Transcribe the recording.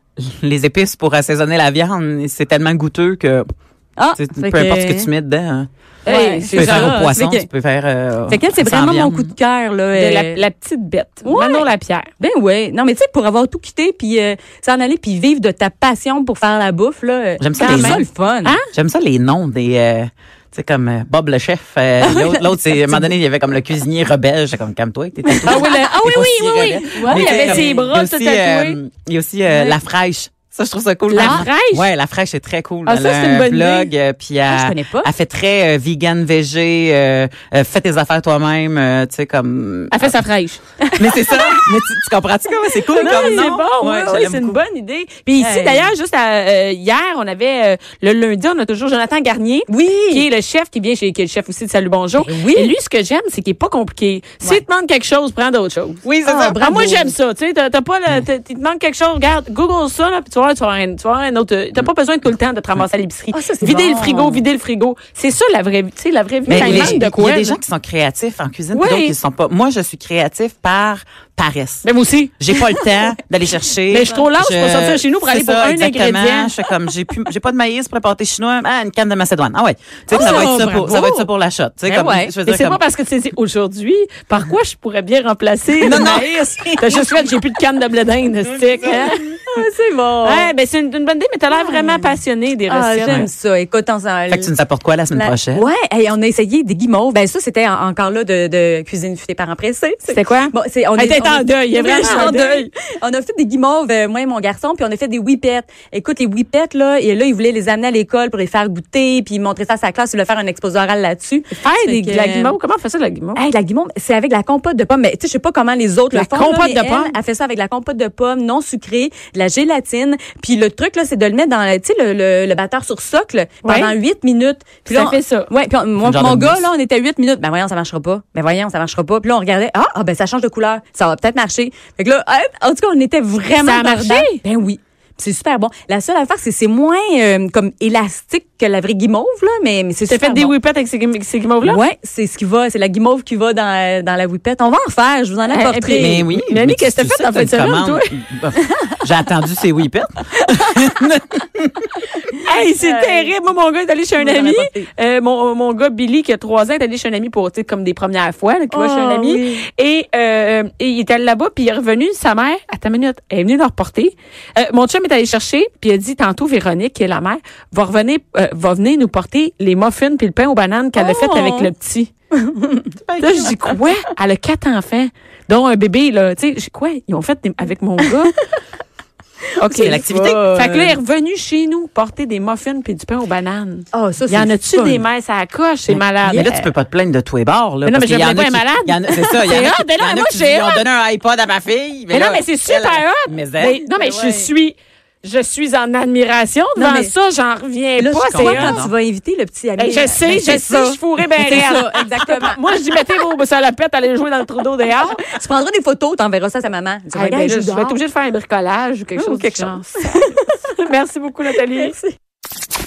les épices pour assaisonner la viande, c'est tellement goûteux que Ah, tu sais, fait peu importe ce que tu mets dedans. hein. Hey, Ouais. Tu c'est peux ça. faire au poisson, fait que- tu peux faire. euh, Fait que elle, c'est sans vraiment mon viande. coup de cœur là. De euh, la, la petite bête. Ouais. Manon Lapierre. Ben ouais. Non mais tu sais pour avoir tout quitté puis euh, s'en aller puis vivre de ta passion pour faire la bouffe là. euh, J'aime ça, c'est les ça gens. Ah, le fun. Hein? J'aime ça les noms des. euh, tu C'est comme euh, Bob le chef. euh, l'autre, l'autre, c'est, à un moment donné, il y avait comme le cuisinier rebelle. J'étais comme, calme-toi. t'es- t'es- Ah oui, le- ah oui, t'es pas oui, si oui, oui. Ouais, rebelle. Mais il tu sais, avait comme- ses bras il y a tout aussi, euh, tatoués. il y a aussi euh, La Fraîche. Ça, je trouve ça cool. La Vraiment. Fraîche? Ouais, La Fraîche, c'est très cool. Ah, ça, Elle a c'est une un bonne blog, euh, puis elle, Ah, je connais pas. elle fait très euh, vegan, végé, euh, euh, fais tes affaires toi-même, euh, tu sais, comme... Elle fait sa fraîche. Mais c'est ça. Mais tu, tu comprends-tu comment c'est cool Oui, comme c'est nom? bon, oui, Ouais, je oui, l'aime c'est une beaucoup. bonne idée. Puis ici, Hey. d'ailleurs, juste à, euh, hier, on avait euh, le lundi, on a toujours Jonathan Garnier. Oui. Qui est le chef qui vient chez qui est le chef aussi de Salut Bonjour. Ben oui. Et lui, ce que j'aime, c'est qu'il est pas compliqué. S'il te demande quelque chose, prends d'autres choses. Oui, c'est Ah, ça. Ah, bravo. moi, j'aime ça. Tu sais, t'as t'as pas le, t'as- il te manque quelque chose, regarde, Google ça, là, puis tu vas voir, tu vas avoir un, tu vas avoir un autre, t'as pas besoin tout le temps de te ramasser à l'épicerie. Ah, ça, c'est vider le bon. frigo, vider le frigo. C'est ça, la vraie vie, tu sais, la vraie vie. Mais Quand il les- manque il y de a quoi. des là. gens qui sont créatifs en cuisine, Oui. puis d'autres qui ne sont pas. Moi, je suis créatif par paresse. Mais Ben, moi aussi. J'ai pas le temps d'aller chercher. Mais je suis trop lâche pour sortir chez nous pour c'est aller pour ça, un exactement. ingrédient. Je suis comme j'ai plus j'ai pas de maïs pour le pâté chinois, ah, une canne de macédoine. Ah ouais. Tu sais, Oh, ça va être ça bravo. pour ça va être ça pour la shot. Tu sais Ben comme ouais. je veux Mais dire c'est comme pas parce que tu t'es dit aujourd'hui, par quoi je pourrais bien remplacer le maïs? T'as juste fait, j'ai plus de canne de blé d'Inde, stick. Hein? Ah, c'est bon. Ouais, ben c'est une, une bonne idée, mais t'as l'air vraiment passionné des Ah, recettes. j'aime ça. Écoute, on s'en... fait que tu nous apportes quoi la semaine La- prochaine Ouais, hey, on a essayé des guimauves. Ben ça, c'était en- encore là de, de cuisine futée par pressés. C'était quoi? Bon, c'est on Elle était on Hein? en deuil, elle est Oui, vraiment je suis en en deuil. deuil. On a fait des guimauves, euh, moi et mon garçon, puis on a fait des whippets. Écoute, les whippets là, et là ils voulaient les amener à l'école pour les faire goûter, puis montrer ça à sa classe, et le faire un exposé oral là-dessus. Hey, Fait des, que, de la guimauve, comment on fait ça, de la guimauve? Hey, la guimauve, c'est avec la compote de pomme. Mais tu sais, je sais pas comment les autres La le font. compote là, mais de elle, pomme? Elle fait ça avec la compote de pomme non sucrée, de la gélatine. Puis le truc, là, c'est de le mettre dans, le- tu sais, le, le, le batteur sur socle pendant Ouais. 8 minutes. Puis Ça là, on- fait ça. Ouais, puis on- mon, genre mon de gars, mousse. là, on était à 8 minutes. Ben voyons, ça marchera pas. Ben voyons, ça marchera pas. Puis là, on regardait. Ah, ah, ben ça change de couleur. Ça va peut-être marcher. Fait que là, hop, en tout cas, on était vraiment Ça a marché? perdants. Ben oui. Puis C'est super bon. La seule affaire, c'est que c'est moins euh, comme élastique que la vraie guimauve, là, mais, mais c'est T'as super fait des bon. whippets avec ces, guim- ces guimauves-là? Ouais, c'est ce qui va, c'est la guimauve qui va dans, euh, dans la whippette. On va en refaire, je vous en Eh, apporterai. eh, Mais oui. Mélanie, mais tu- qu'est-ce que tu t'as fait sais, en fin de t'as une semaine, commande. J'ai attendu ces whippets. Hey, c'est Euh, terrible. Moi, mon gars est allé chez un vous en ami. apportez. Euh, mon, mon gars Billy, qui a trois ans, est allé chez un ami pour, tu sais, comme des premières fois, là, qui va Oh, chez un ami. oui. Et, euh, et il est allé là-bas, puis il est revenu. Sa mère, à ta minute, elle est venue le reporter. Euh, mon chum est allé chercher, puis il a dit tantôt, Véronique, qui est la mère, va revenir, euh, va venir nous porter les muffins puis le pain aux bananes qu'elle a Oh. fait avec le petit. Là, je dis quoi? Elle a quatre enfants, dont un bébé, là. Tu sais, je dis quoi? Ils ont fait des- avec mon gars. OK. C'est l'activité. Fait que là, il est revenu chez nous porter des muffins puis du pain aux bananes. Ah, ça, Il y en c'est a-tu fun. des messes à la coche? C'est malade. Mais là, tu peux pas te plaindre de tous les bords. Là, Mais non, parce mais je qu'il y me en a plains pas, qui- elle est malade. il y en a- C'est ça. il y en C'est a hot, qui- mais là, il y en a moi, qui j'ai disent, hot. On donne un iPod à ma fille. Mais non, là, mais c'est super elle- hot. Mais elle- Ben, non, mais Mais je ouais. suis, je suis en admiration Non, devant mais- ça. J'en reviens Là, pas. je C'est crois hot. quand tu vas inviter le petit ami. euh, ben, Hey, je sais, je sais, je suis fourrée bien C'est raide. ça, exactement. Moi, je dis, mettez vos salopettes, allez jouer dans le trou d'eau dehors. Tu prendras des photos, t'enverras ça à sa maman. Tu Ah, vas ben, bien je je vais être dehors. obligée de faire un bricolage ou quelque Ou chose. du quelque genre. Merci beaucoup, Nathalie.